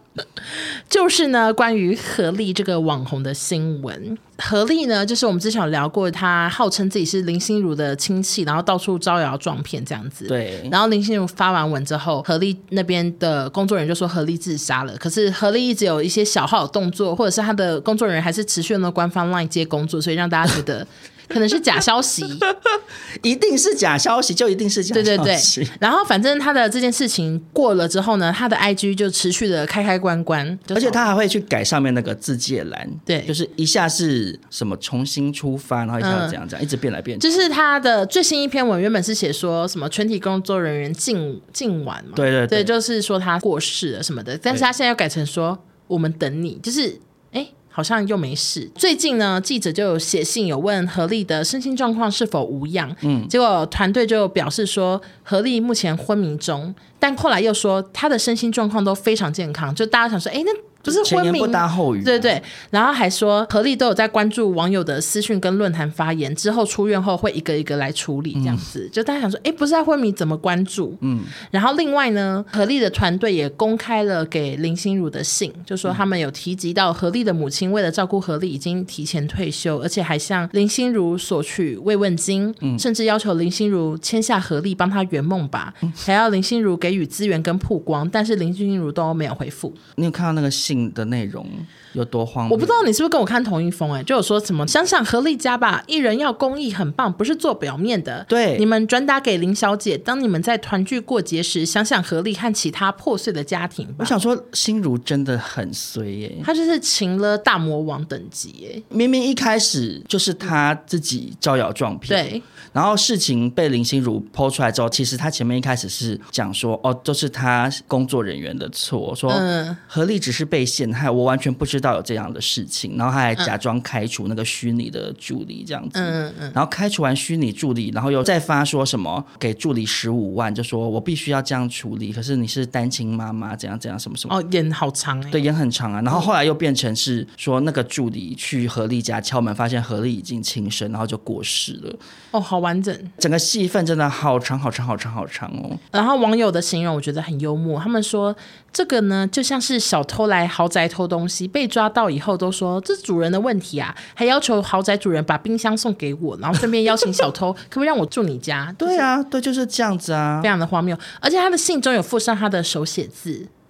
就是呢，关于何丽这个网红的新闻。何丽呢，就是我们之前有聊过，她号称自己是林心如的亲戚，然后到处招摇撞骗这样子。对，然后林心如发完文之后，何丽那边的工作人员就说何丽自杀了。可是何丽一直有一些小号的动作，或者是她的工作人员还是持续用的官方 LINE 接工作，所以让大家觉得可能是假消 息。一定是假消息，就一定是假消对息。对对。然后反正她的这件事情过了之后呢，她的 IG 就持续的开开关关，就 而且他还会去改上面那个字界栏，对就是一下是什么重新出发，然后一下嗯怎样怎样，一直变来变去。就是她的最新一篇文原本是写说什么全体工作人员尽尽晚嘛，对对对，对，就是说他过世了什么的，但是他现在要改成说我们等你，就是哎。好像又没事。最近呢，记者就有写信有问何丽的身心状况是否无恙，嗯，结果团队就表示说何丽目前昏迷中，但后来又说他的身心状况都非常健康，就大家想说，哎，那不是前昏言迷不搭后语、啊对对，然后还说何丽都有在关注网友的私讯跟论坛发言，之后出院后会一个一个来处理，这样子、就大家想说，哎，不是在昏迷怎么关注？嗯，然后另外呢，何丽的团队也公开了给林心如的信，就说他们有提及到何丽的母亲为了照顾何丽已经提前退休，而且还向林心如索取慰问金，甚至要求林心如签下何丽帮她圆梦吧，还要林心如给予资源跟曝光，但是林心如都没有回复。你有看到那个信的内容有多荒我谬？不知道你是不是跟我看同一封哎、就有说什么想想何丽家吧，艺人要公益很棒，不是做表面的。对你们转达给林小姐，当你们在团聚过节时，想想何丽和其他破碎的家庭我吧。想说，心如真的很衰耶、她就是擒了大魔王等级哎耶、明明一开始就是他自己招摇撞骗，。对，然后事情被林心如剖出来之后，其实他前面一开始是讲说，哦，都是他工作人员的错，说嗯何丽只是被陷害，我完全不知道有这样的事情。然后他还假装开除那个虚拟的助理这样子，嗯嗯，然后开除完虚拟助理，然后又再发说什么给助理十五万，就说我必须要这样处理，可是你是单亲妈妈，怎样怎样什么什么。哦，演好长哎、对，演很长啊，然后后来又变成是说那个助理去何丽家敲门，发现何丽已经轻生，然后就过世了。哦，好完整。整个戏份真的好长好长好长好长哦。然后网友的形容我觉得很幽默，他们说这个呢就像是小偷来豪宅偷东西，被抓到以后都说这是主人的问题啊，还要求豪宅主人把冰箱送给我，然后顺便邀请小偷可不可以让我住你家？ 对啊，对，就是这样子啊非。常的荒谬。而且他的信中有附上他的手写字，